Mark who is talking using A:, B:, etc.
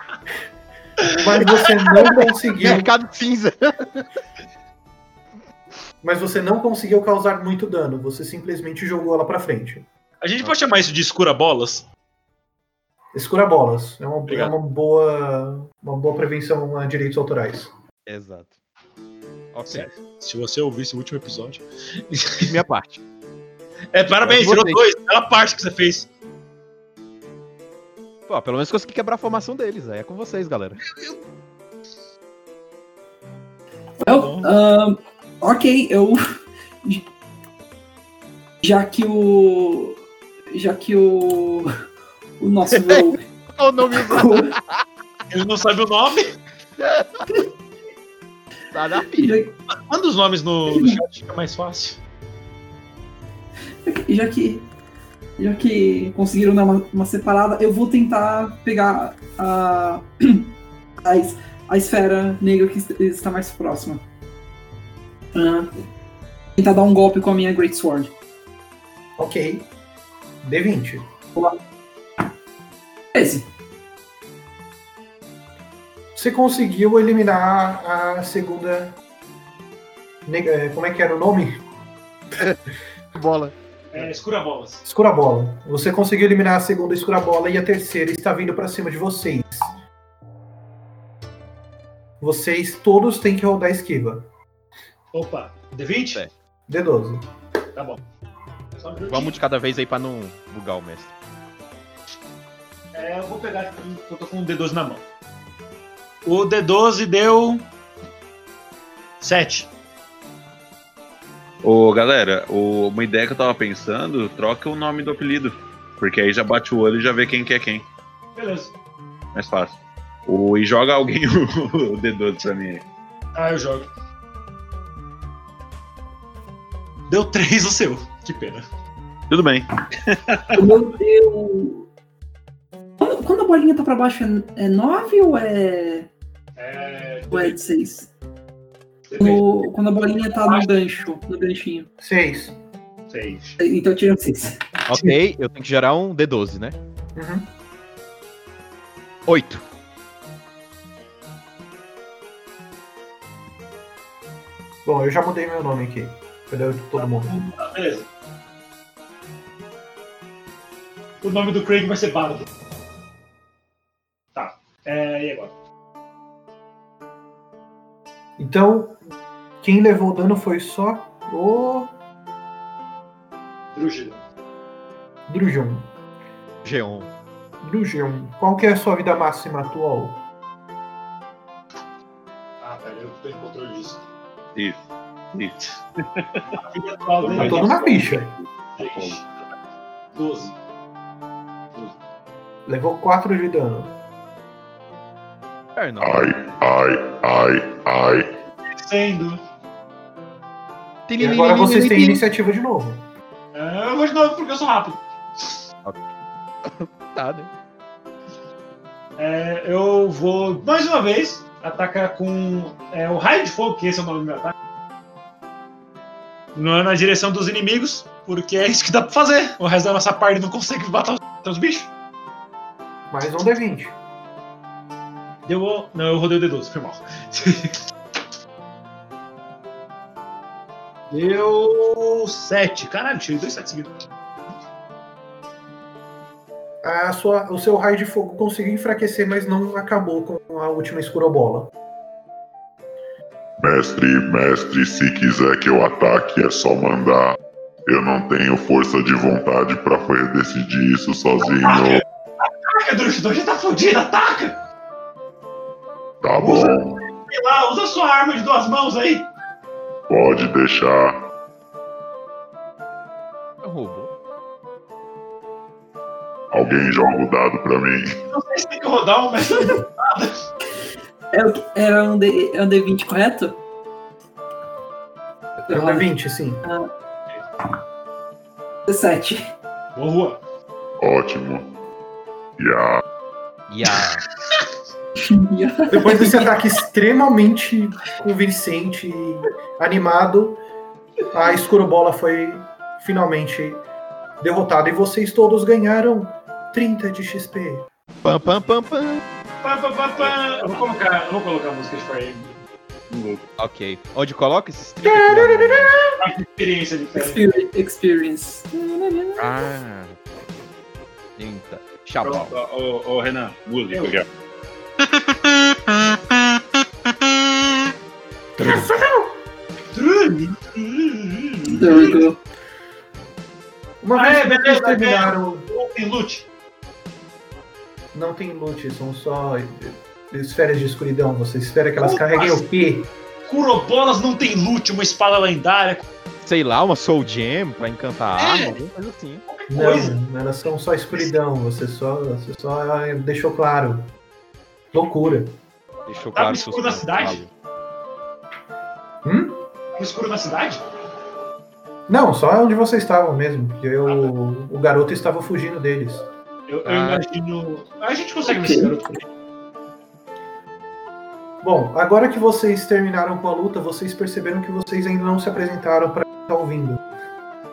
A: mas você não conseguiu.
B: Mercado cinza!
A: Mas você não conseguiu causar muito dano. Você simplesmente jogou ela pra frente.
C: A gente pode chamar isso de escura bolas?
A: Escura bolas. É uma, é
C: Obrigado.
A: uma boa. Uma boa prevenção a direitos autorais.
B: Exato. Ok.
C: Se você ouvisse o último episódio.
B: Minha parte.
C: É, parabéns,
B: Eu
C: tirou
B: vou ter.
C: dois. Pela parte que você fez.
B: Pô, pelo menos consegui quebrar a formação deles. Aí é com vocês, galera.
C: bom.
D: eu, ah, ok, eu. Já que o. Já que o. O nosso voo.
B: Olha o nome
C: Ele não sabe o nome.
B: tá na filha.
C: Manda os nomes no, no chat, fica mais fácil.
D: já que já que conseguiram dar uma, uma separada, eu vou tentar pegar a a, es- a esfera negra que est- está mais próxima. Ah, tentar dar um golpe com a minha Great Sword.
A: Ok. D20.
D: 13.
A: Você conseguiu eliminar a segunda neg- é, como é que era o nome?
E: Bola.
C: É, escura bolas.
A: Escurabola. Você conseguiu eliminar a segunda escurabola e a terceira está vindo para cima de vocês. Vocês todos têm que rodar a esquiva.
C: Opa, D20?
B: É.
A: D12.
C: Tá bom. Só um minutinho.
B: Vamos de cada vez aí pra não bugar o mestre.
C: É, eu vou pegar aqui, eu tô com o D12 na mão. O D12 deu. 7.
F: Ô, galera, o- uma ideia que eu tava pensando, troca o nome do apelido. Porque aí já bate o olho e já vê quem que é quem.
C: Beleza.
F: Mais fácil. O, e joga alguém o, o D12 pra mim aí.
C: Ah, eu jogo. Deu 3 o seu. Que pena.
F: Tudo bem.
D: O meu deu. Quando, quando a bolinha tá pra baixo é 9 ou é.
C: É.
D: ou é de 6?
C: Depende.
D: Quando a bolinha tá no gancho, no ganchinho.
A: Seis.
C: Seis.
D: Então eu tirei um 6.
B: Ok, eu tenho que gerar um D12, né?
A: Uhum.
B: Oito.
A: Bom, eu já mudei meu nome aqui. Cadê todo mundo?
C: Tá, beleza. O nome do Craig vai ser Bardo. Tá. É, e agora?
A: Então, quem levou o dano foi só o
C: Drúgida.
A: Drujon.
B: G1.
A: Drujon, qual que é a sua vida máxima atual?
C: Ah, velho, eu tenho controle disso.
F: Isso. Isso.
C: A vida atual
A: Tá
C: dele
A: todo na ficha.
C: 12.
A: Levou 4 de dano.
B: É, não.
G: Ai, ai, ai, ai.
C: Sendo.
A: E agora vocês têm iniciativa de novo.
C: Ah, eu vou de novo porque eu sou rápido.
B: Tá, né?
C: É, eu vou mais uma vez atacar com é, o raio de fogo, que esse é o nome do meu ataque. Na, na direção dos inimigos, porque é isso que dá pra fazer. O resto da nossa parte não consegue matar os, os bichos.
A: Mais um D20.
C: Deu. Não, eu rodei o D12, foi mal. Deu 7. Caralho, tirei dois 7 seguidos.
A: A sua, o seu raio de fogo conseguiu enfraquecer, mas não acabou com a última escurobola.
G: Mestre, mestre, se quiser que eu ataque, é só mandar. Eu não tenho força de vontade pra poder decidir isso sozinho.
C: Ataca, Druxidon, já tá fudido, ataca!
G: Tá bom,
C: Sei lá, usa sua arma de duas mãos aí.
G: pode deixar.
B: É um robô.
G: Alguém joga o dado pra mim.
C: Não sei se tem que rodar um, mas.
D: É, o que- era um, D, é um D20 correto? É
A: Era um D20, sim.
D: 17.
C: Boa.
G: Ótimo. Yeah.
B: E a.
A: Depois desse ataque extremamente convincente e animado, a escurobola foi finalmente derrotada. E vocês todos ganharam 30 de XP.
B: Pam, pam, pam, pam.
C: Pá, pá, pá, pá. Eu vou colocar, eu vou colocar a música de Fire Emblem.
B: Ok. Onde coloca esses 30 aqui?
C: Ah, que experiência de Fire Emblem.
D: Experi- Experience.
B: Ah. 30. Xablau.
F: Pronto, ó, ô, ô, Renan, música.
C: Eu.
F: já.
C: Trulli, trulli.
D: There we go.
A: Uma
C: Ah,
A: vez
C: é,
A: que
C: beleza,
A: vocês terminaram.
C: Tem loot.
A: Não tem loot, são só esferas de escuridão. Você espera que elas
C: Opa!
A: carreguem o quê?
C: Curobolas não tem loot, uma espada lendária.
B: Sei lá, uma Soul Gem pra encantar a
C: É.
B: arma, alguma coisa assim.
C: Coisa.
A: Não, elas são só escuridão. Você só, você só ah, deixou claro. Loucura.
B: Deixou
C: Tá
B: claro
C: no escuro da
B: seus
C: cidade?
A: Hum?
C: No um escuro na cidade?
A: Não, só onde vocês estavam mesmo. Porque eu, o garoto estava fugindo deles.
C: Eu, eu
B: Ah.
C: imagino. A gente consegue ver
D: Ok.
C: esse garoto.
A: Bom, agora que vocês terminaram com a luta, vocês perceberam que vocês ainda não se apresentaram para quem está ouvindo.